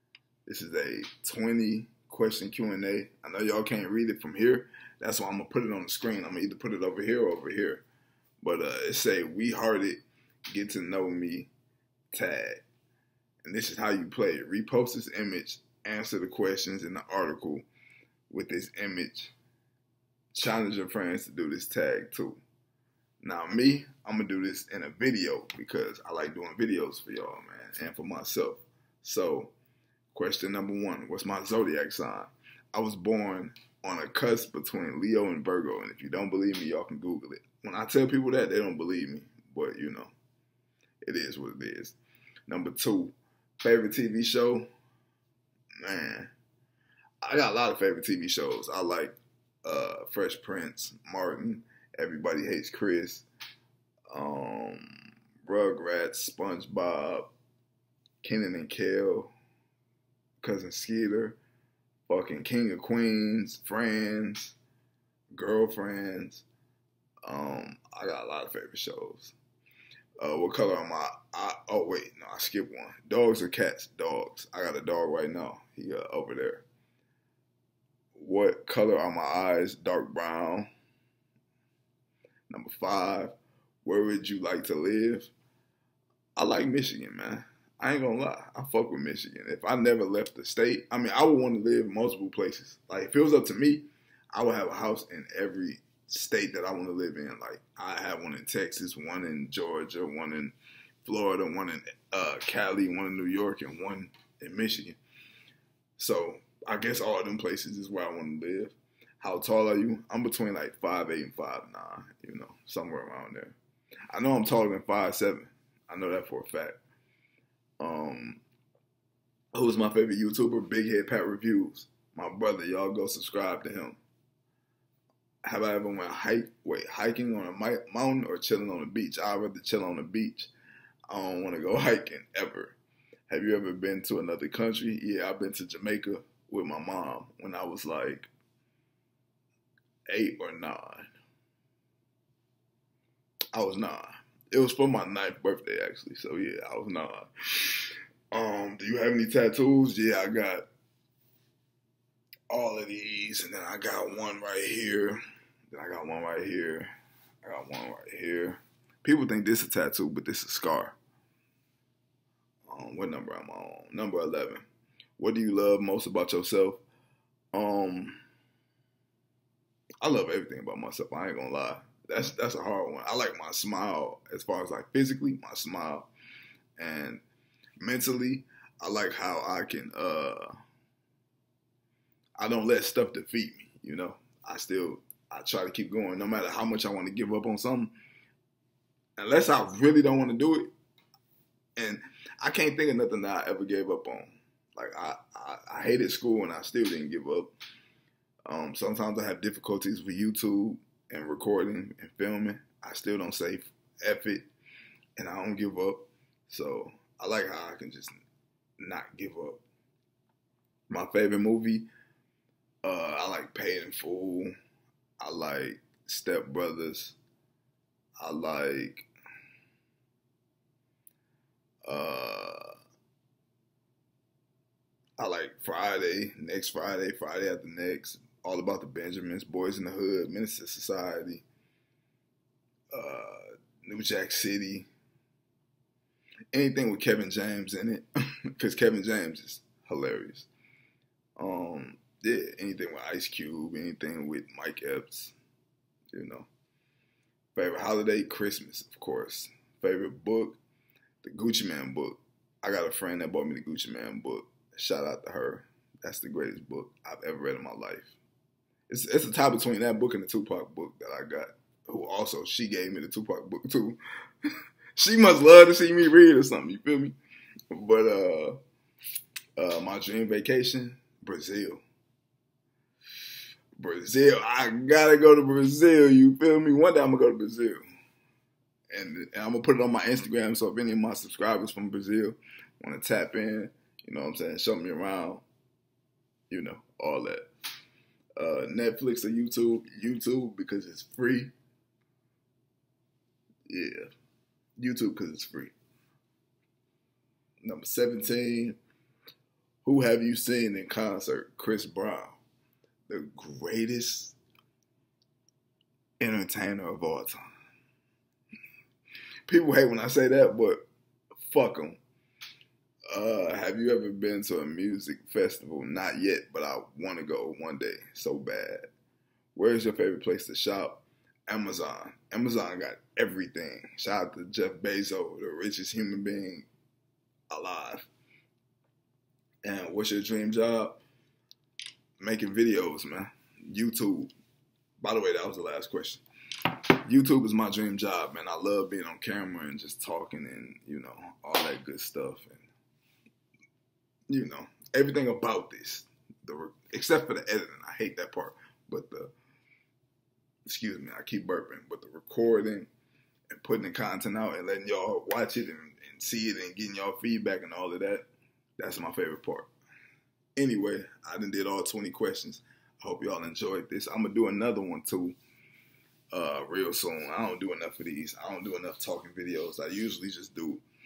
This is a 20 question Q&A. I know y'all can't read it from here. That's why I'm gonna put it on the screen. I'm gonna either put it over here or over here. But uh, it say we heart it, get to know me, tag. And this is how you play it. Repost this image, answer the questions in the article with this image. Challenge your friends to do this tag too. Now me, I'm gonna do this in a video because I like doing videos for y'all, man, and for myself. So, question number one: What's my zodiac sign? I was born on a cusp between Leo and Virgo, and if you don't believe me, y'all can Google it. When I tell people that, they don't believe me, but you know, it is what it is. Number two, favorite TV show? Man, I got a lot of favorite TV shows. I like uh, Fresh Prince, Martin, Everybody Hates Chris, um, Rugrats, SpongeBob, Kenan and Kel, Cousin Skeeter, fucking King of Queens, Friends, Girlfriends. Um, I got a lot of favorite shows. Uh, what color am I? I? Oh wait, no, I skipped one. Dogs or cats? Dogs. I got a dog right now. He uh, over there. What color are my eyes? Dark brown. Number five. Where would you like to live? I like Michigan, man. I ain't gonna lie. I fuck with Michigan. If I never left the state, I mean, I would want to live multiple places. Like, if it was up to me, I would have a house in every state that I want to live in. Like, I have one in Texas, one in Georgia, one in Florida, one in uh, Cali, one in New York, and one in Michigan. So, I guess all them places is where I want to live. How tall are you? I'm between like five eight and five nine. You know, somewhere around there. I know I'm taller than five seven. I know that for a fact. Um, who's my favorite YouTuber? Big Head Pat Reviews. My brother, y'all go subscribe to him. Have I ever went hike? Wait, hiking on a mountain or chilling on the beach? I'd rather chill on the beach. I don't want to go hiking ever. Have you ever been to another country? Yeah, I've been to Jamaica with my mom when I was like eight or nine. I was nine. It was for my ninth birthday, actually. So yeah, I was nine. Um, do you have any tattoos? Yeah, I got all of these, and then I got one right here. Then I got one right here. I got one right here. People think this is a tattoo, but this is a scar. Um, what number am I on? Number eleven. What do you love most about yourself? Um, I love everything about myself. I ain't gonna lie. That's that's a hard one. I like my smile as far as like physically, my smile, and mentally, I like how I can. uh I don't let stuff defeat me. You know, I still I try to keep going, no matter how much I want to give up on something. Unless I really don't want to do it, and I can't think of nothing that I ever gave up on. Like I, I, I hated school and I still didn't give up. Um, sometimes I have difficulties with YouTube and recording and filming. I still don't say F it and I don't give up. So I like how I can just not give up. My favorite movie, uh, I like Paid in Full. I like Step Brothers. I like uh, I like Friday, next Friday, Friday after the next, all About the Benjamins, Boyz n the Hood, Menace II Society, uh, New Jack City, anything with Kevin James in it, because Kevin James is hilarious. Um, yeah, anything with Ice Cube, anything with Mike Epps, you know. Favorite holiday, Christmas, of course. Favorite book, the Gucci Mane book. I got a friend that bought me the Gucci Mane book. Shout out to her. That's the greatest book I've ever read in my life it's it's a tie between that book and the Tupac book that I got. Who also she gave me the Tupac book too. she must love to see me read or something. You feel me? But uh, uh, my dream vacation, Brazil. Brazil. I gotta go to Brazil. You feel me? One day I'm gonna go to Brazil, and, and I'm gonna put it on my Instagram. So if any of my subscribers from Brazil want to tap in, you know what I'm saying, show me around, you know, all that uh, Netflix or YouTube. YouTube because it's free. Yeah, YouTube because it's free. Number 17, who have you seen in concert? Chris Brown, the greatest entertainer of all time. People hate when I say that, but fuck them. Uh, have you ever been to a music festival? Not yet, but I want to go one day so bad. Where's your favorite place to shop? Amazon. Amazon got everything. Shout out to Jeff Bezos, the richest human being alive. And what's your dream job? Making videos, man. YouTube. By the way, that was the last question. YouTube is my dream job, man. I love being on camera and just talking and, you know, all that good stuff. And, you know, everything about this. The except for the editing. I hate that part. But the excuse me, I keep burping, but the recording and putting the content out and letting y'all watch it and, and see it and getting y'all feedback and all of that, that's my favorite part. Anyway, I done did all 20 questions. I hope y'all enjoyed this. I'm gonna do another one too, uh, real soon. I don't do enough of these. I don't do enough talking videos. I usually just do